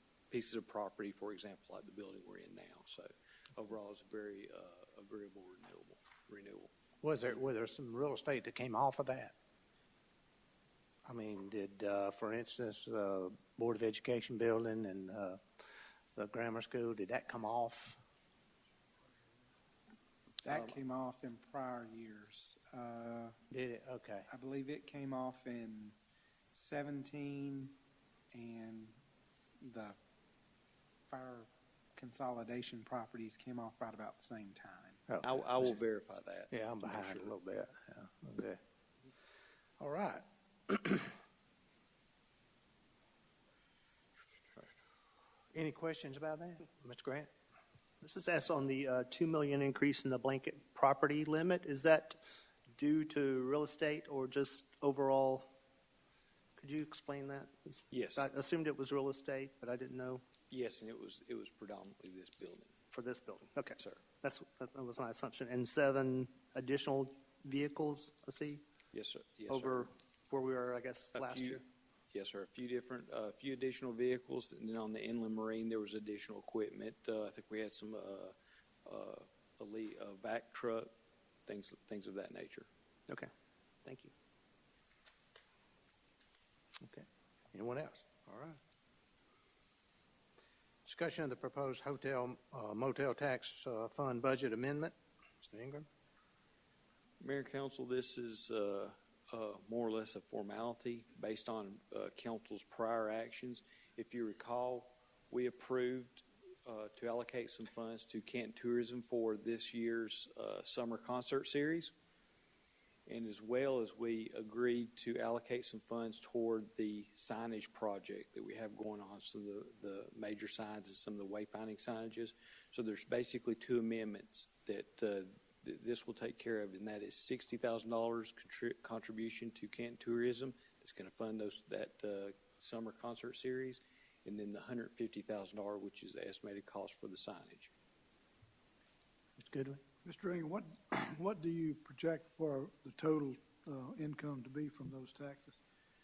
pieces of property, for example, like the building we're in now. So overall, it's a very, uh, agreeable renewable, renewal. Was there, were there some real estate that came off of that? I mean, did, uh, for instance, uh, Board of Education building and, uh, the grammar school, did that come off? That came off in prior years. Uh, Did it? Okay. I believe it came off in seventeen and the fire consolidation properties came off right about the same time. Oh, I, I will verify that. Yeah, I'm to make behind a sure. little bit. Yeah, okay. All right. Any questions about that, Mr. Grant? This is asked on the uh, 2 million increase in the blanket property limit. Is that due to real estate or just overall? Could you explain that? Yes. I assumed it was real estate, but I didn't know Yes, and it was, it was predominantly this building. for this building. Okay. Sir. That's, that was my assumption. And seven additional vehicles, I see, Yes, sir. Yes, sir. over where we were, I guess, A last few- year. Yes, sir. A few different, uh, a few additional vehicles, and then on the inland marine, there was additional equipment. Uh, I think we had some, uh, uh, elite, uh, vac truck, things, things of that nature. Okay. Thank you. Okay. Anyone else? All right. Discussion of the proposed hotel uh, motel tax uh, fund budget amendment. Mr. Ingram? Mayor and Council, this is uh, uh, more or less a formality based on uh, council's prior actions. If you recall, we approved uh, to allocate some funds to Canton Tourism for this year's uh, summer concert series. And as well as we agreed to allocate some funds toward the signage project that we have going on, so the, the major signs and some of the wayfinding signages. So there's basically two amendments that uh, th- this will take care of, and that is sixty thousand dollars contribution to Canton Tourism. That's going to fund those, that uh, summer concert series, and then the hundred fifty thousand dollar, which is the estimated cost for the signage. Mr. Goodwin? Mr. Ingram, what, what do you project for the total uh, income to be from those taxes?